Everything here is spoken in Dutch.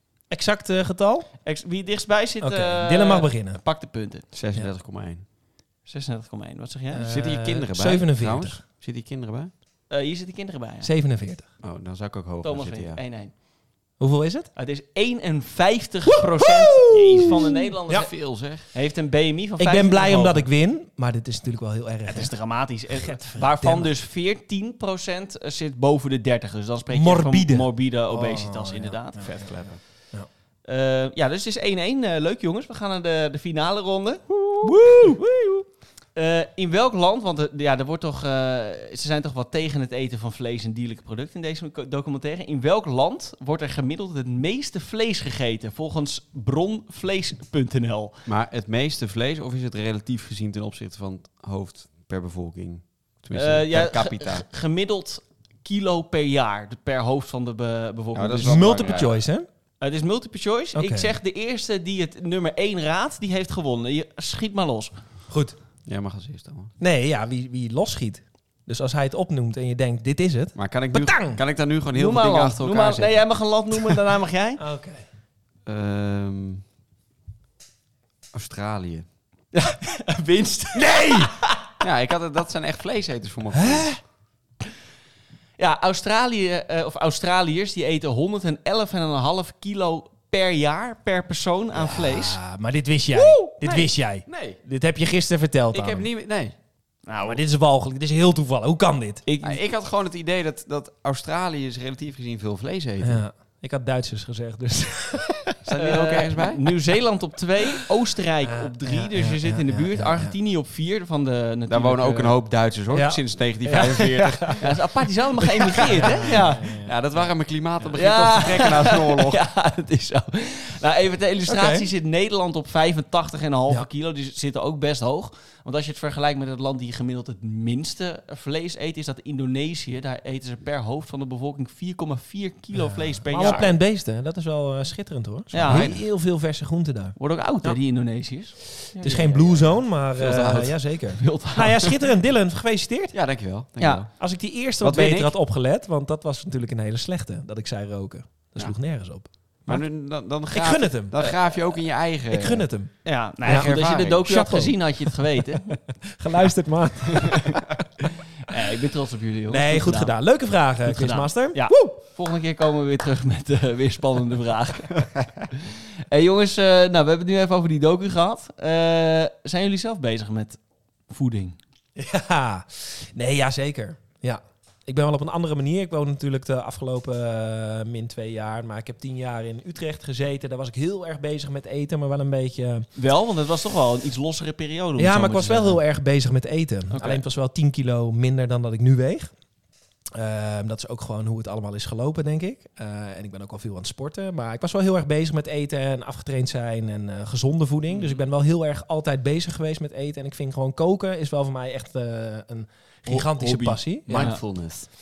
Exact eh, getal? Oké, Ex- Wie het dichtstbij zit, eh, Dylan mag beginnen. pak de punten. 36,1. 36,1 wat zeg jij? Eh, Zitten hier kinderen bij? 47. trouwens? Zitten hier kinderen bij? Eh, hier zitten kinderen bij. ja. 47. Oh, dan zou ik ook hoog gaan Thomas zitten, ja. wint 1-1. Hoeveel is het? Het is 51 procent van de Nederlanders Ja. Veel zeg. heeft een BMI van 25 Ik ben blij of omdat hoger. ik win, maar dit is natuurlijk wel heel erg. Het hè? is dramatisch. En- waarvan dus 14 procent eh, zit boven de 30. Dus dan spreek je Morbide. Oh, van morbide obesitas ja, inderdaad. ja. Vetkleppen. Eh, ja, dus het is 1-1. Eh, leuk jongens, we gaan naar de, de finale ronde. Eh, in welk land, want eh, ja, er wordt toch, eh, ze zijn toch wat tegen het eten van vlees en dierlijke producten in deze co- documentaire. In welk land wordt er gemiddeld het meeste vlees gegeten volgens bronvlees.nl? Maar het meeste vlees, of is het relatief gezien ten opzichte van het hoofd per bevolking? Tenminste, Eh, ja, per capita. G- gemiddeld kilo per jaar, de- per hoofd van de be- bevolking. Nou, dat Dus, is wel Multiple belangrijk. choice, hè? eh, het is multiple choice. Oké. Ik zeg de eerste die het nummer 1 raadt, die heeft gewonnen. Je, schiet maar los. Goed. Jij mag als eerste, man. Nee, ja, wie, wie losschiet. Dus als hij het opnoemt en je denkt, dit is het. Maar kan ik, nu, Batang! kan ik daar nu gewoon heel Noem veel maar een dingen land. achter Noem elkaar maar- nee, zetten? jij mag een land noemen, daarna mag jij. Oké. Ehm, Australië. Eh, Winst. Ja, ik had het, dat zijn echt vleeseters voor mijn gevoel. Ja, Australië, eh, of Australiërs die eten 111,5 kilo per jaar per persoon aan vlees. Ah, maar dit wist jij. dit nee. wist jij. Nee, Dit heb je gisteren verteld ik aan heb hem. niet... Nee. Nou, Maar dit is walgelijk. Dit is heel toevallig. Hoe kan dit? ik, Ah, ik had gewoon het idee dat, dat Australiërs relatief gezien veel vlees eten. Ja, ik had Duitsers gezegd, dus... Zijn die er ook eh, ergens bij? Nieuw-Zeeland op 2, Oostenrijk Ja, op 3, ja, dus ja, je zit ja, in de ja, buurt. ja, ja. Argentinië op 4 van de natuurlijk, Daar wonen ook een eh, hoop Duitsers, hoor. Ja. Sinds 1945. Ja, dat is apart, die zijn allemaal geëmigreerd, hè? Ja. Ja, dat waren mijn klimaten begint Ja. toch te trekken na zo'n oorlog. Ja, dat is zo. Nou, even ter illustratie Oké. zit Nederland op 85,5 Ja. kilo. Die zitten ook best hoog. Want als je het vergelijkt met het land die gemiddeld het minste vlees eet, is dat Indonesië. Daar eten ze per hoofd van de bevolking 4,4 kilo vlees per Allemaal jaar. plant-based, hè? Dat is wel eh, schitterend, hoor. Ja. Heel veel verse groenten daar. Worden ook oud, hè, Ja. die Indonesiërs. Het is geen blue zone, maar eh, Veel te ja oud. jazeker. Wild hout. Nou ja, schitterend. Dylan, gefeliciteerd. Ja, dankjewel. Ja. dankjewel. Als ik die eerste wat, Wat win beter ik? had opgelet, want dat was natuurlijk een hele slechte, dat ik zei roken. Dat Ja. sloeg nergens op. Maar nu, dan, dan, Ik graaf, gun het hem. dan graaf je ook in je eigen... Ik gun het hem. Ja, nou ja, Ja, goed, als je de ervaring. docu had Chapeau. gezien, had je het geweten. Geluisterd, maar. Eh, ik ben trots op jullie, jongens. Nee, goed Nou. gedaan. Leuke vragen, Goed Quizmaster. Ja. Volgende keer komen we weer terug met eh, weer spannende vragen. hey, jongens, eh, nou, we hebben het nu even over die docu gehad. Eh, zijn jullie zelf bezig met voeding? Ja, nee, ja, zeker. Ja. Ik ben wel op een andere manier. Ik woon natuurlijk de afgelopen eh, min twee jaar. Maar ik heb tien jaar in Utrecht gezeten. Daar was ik heel erg bezig met eten, maar wel een beetje... Wel, want het was toch wel een iets lossere periode. om het ja, zo maar ik te was wel zeggen. heel erg bezig met eten. Alleen het was wel 10 kilo minder dan dat ik nu weeg. Ehm, dat is ook gewoon hoe het allemaal is gelopen, denk ik. Eh, en ik ben ook al veel aan het sporten. Maar ik was wel heel erg bezig met eten en afgetraind zijn en eh, gezonde voeding. Dus ik ben wel heel erg altijd bezig geweest met eten. En ik vind gewoon koken is wel voor mij echt eh, een gigantische Hobby. passie. Ja. Mindfulness.